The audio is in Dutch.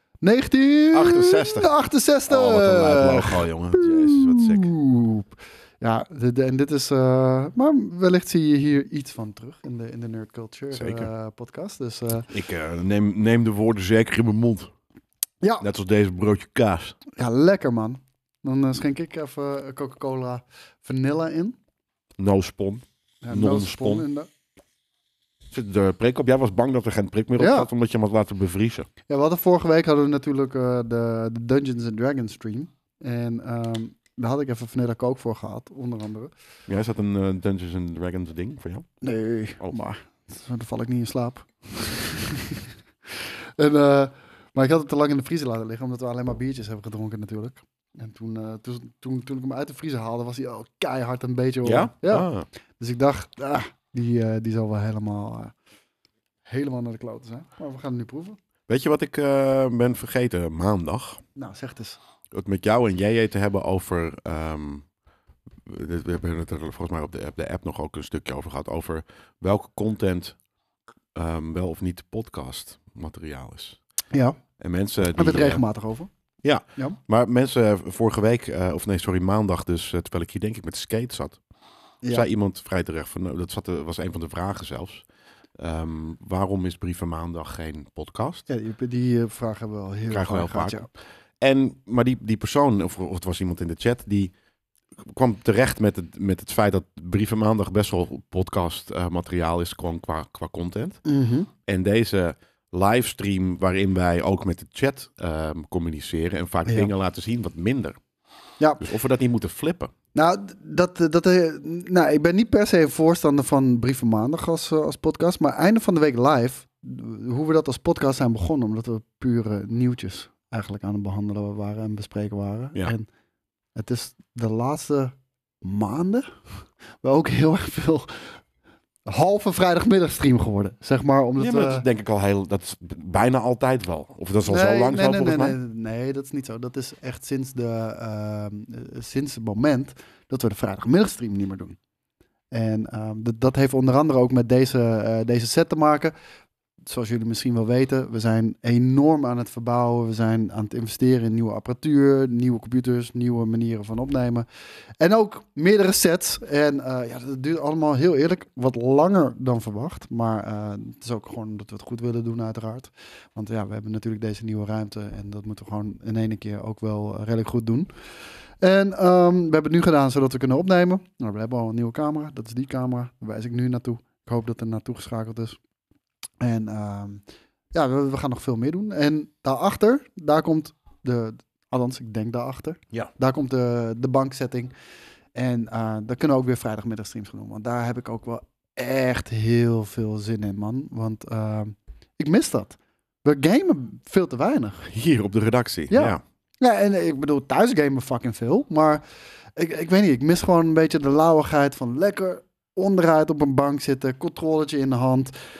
1968. 68. Oh, wat een luid logo, jongen. Jezus, wat sick. Oep. Ja, dit- en dit is. eh, maar wellicht zie je hier iets van terug in de, in de Nerd Culture Zeker. eh, podcast. Dus eh, Ik eh, neem, neem de woorden zeker in mijn mond. ja, Net als deze broodje kaas. Ja, lekker man. Dan eh, schenk ik even eh, Coca-Cola vanilla in. No spon. Ja, Non-spon. nootspon in de- Zit de prik op? Jij was bang dat er geen prik meer op Ja. zat, omdat je hem had laten bevriezen. Ja, we hadden vorige week hadden we natuurlijk eh, de, de Dungeons and Dragons stream. En ehm, daar had ik even vanilla coke voor gehad, onder andere. Ja, is dat een eh, Dungeons and Dragons ding voor jou? Nee, Oh. maar dan val ik niet in slaap. en, eh, maar ik had het te lang in de vriezer laten liggen, omdat we alleen maar biertjes hebben gedronken natuurlijk. En toen, eh, toen, toen, toen ik hem uit de vriezer haalde, was hij al keihard een beetje... Ja? ja. Ah. Dus ik dacht, ah, die, eh, die zal wel helemaal, eh, helemaal naar de kloten zijn. Maar we gaan het nu proeven. Weet je wat ik eh, ben vergeten maandag? Nou, zeg het eens. Het met jou en JJ te hebben over... ehm, we we hebben het er volgens mij op de app, de app nog ook een stukje over gehad. Over welke content ehm, wel of niet podcast materiaal is. Ja, En mensen daar hebben we die... het eh, regelmatig over. Maar mensen, eh, vorige week, eh, of nee, sorry, maandag dus, eh, terwijl ik hier denk ik met skate zat, Ja. zei iemand vrij terecht van, nou, dat zat, er- was een van de vragen zelfs. Ehm, waarom is Brieven Maandag geen podcast? Ja, die, die eh, vraag hebben we al heel Krijgen we heel gehad, vaak. En, maar die, die persoon, of, of het was iemand in de chat, die kwam terecht met het, met het feit dat Brieven Maandag best wel podcast eh, materiaal is gewoon qua, qua content. ja. Mhm. En deze livestream waarin wij ook met de chat ehm, communiceren en vaak Ja. dingen laten zien wat minder. Ja. Dus of we dat niet moeten flippen. Nou, d- dat, eh, dat, eh, nou, ik ben niet per se een voorstander van Brieven Maandag als, eh, als podcast. Maar einde van de week live, eh, hoe we dat als podcast zijn begonnen. Omdat we pure nieuwtjes eigenlijk aan het behandelen waren en bespreken waren. Ja. En het is de laatste maanden wel ook heel erg veel halve vrijdagmiddagstream geworden. Zeg maar, omdat eh, ja, maar dat we- is denk ik al heel, dat is b- bijna altijd wel. Of dat is al zo lang nee, zo nee, volgens mij. nee, nee, nee, dat is niet zo. Dat is echt sinds, de, ehm, eh, sinds het moment dat we de vrijdagmiddagstream niet meer doen. En ehm, dat, dat heeft onder andere ook met deze, eh, deze set te maken. Zoals jullie misschien wel weten, we zijn enorm aan het verbouwen. We zijn aan het investeren in nieuwe apparatuur, nieuwe computers, nieuwe manieren van opnemen. En ook meerdere sets. En eh, ja, dat duurt allemaal heel eerlijk wat langer dan verwacht. Maar eh, het is ook gewoon dat we het goed willen doen, uiteraard. Want ja, we hebben natuurlijk deze nieuwe ruimte en dat moeten we gewoon in ene keer ook wel eh, redelijk goed doen. En ehm, we hebben het nu gedaan zodat we kunnen opnemen. Nou, we hebben al een nieuwe camera, dat is die camera. Daar wijs ik nu naartoe. Ik hoop dat er naartoe geschakeld is. En ehm, ja, we, we gaan nog veel meer doen. En daarachter, daar komt de, althans ik denk daarachter, Ja. daar komt de, de banksetting. En eh daar kunnen we ook weer vrijdagmiddag streams gaan doen. Want daar heb ik ook wel echt heel veel zin in, man. Want ehm, ik mis dat. We gamen veel te weinig. Hier op de redactie. Ja. Ja. Ja, en ik bedoel, thuis gamen we fucking veel. Maar ik, ik weet niet, ik mis gewoon een beetje de lauwigheid van lekker onderuit op een bank zitten, controletje in de hand.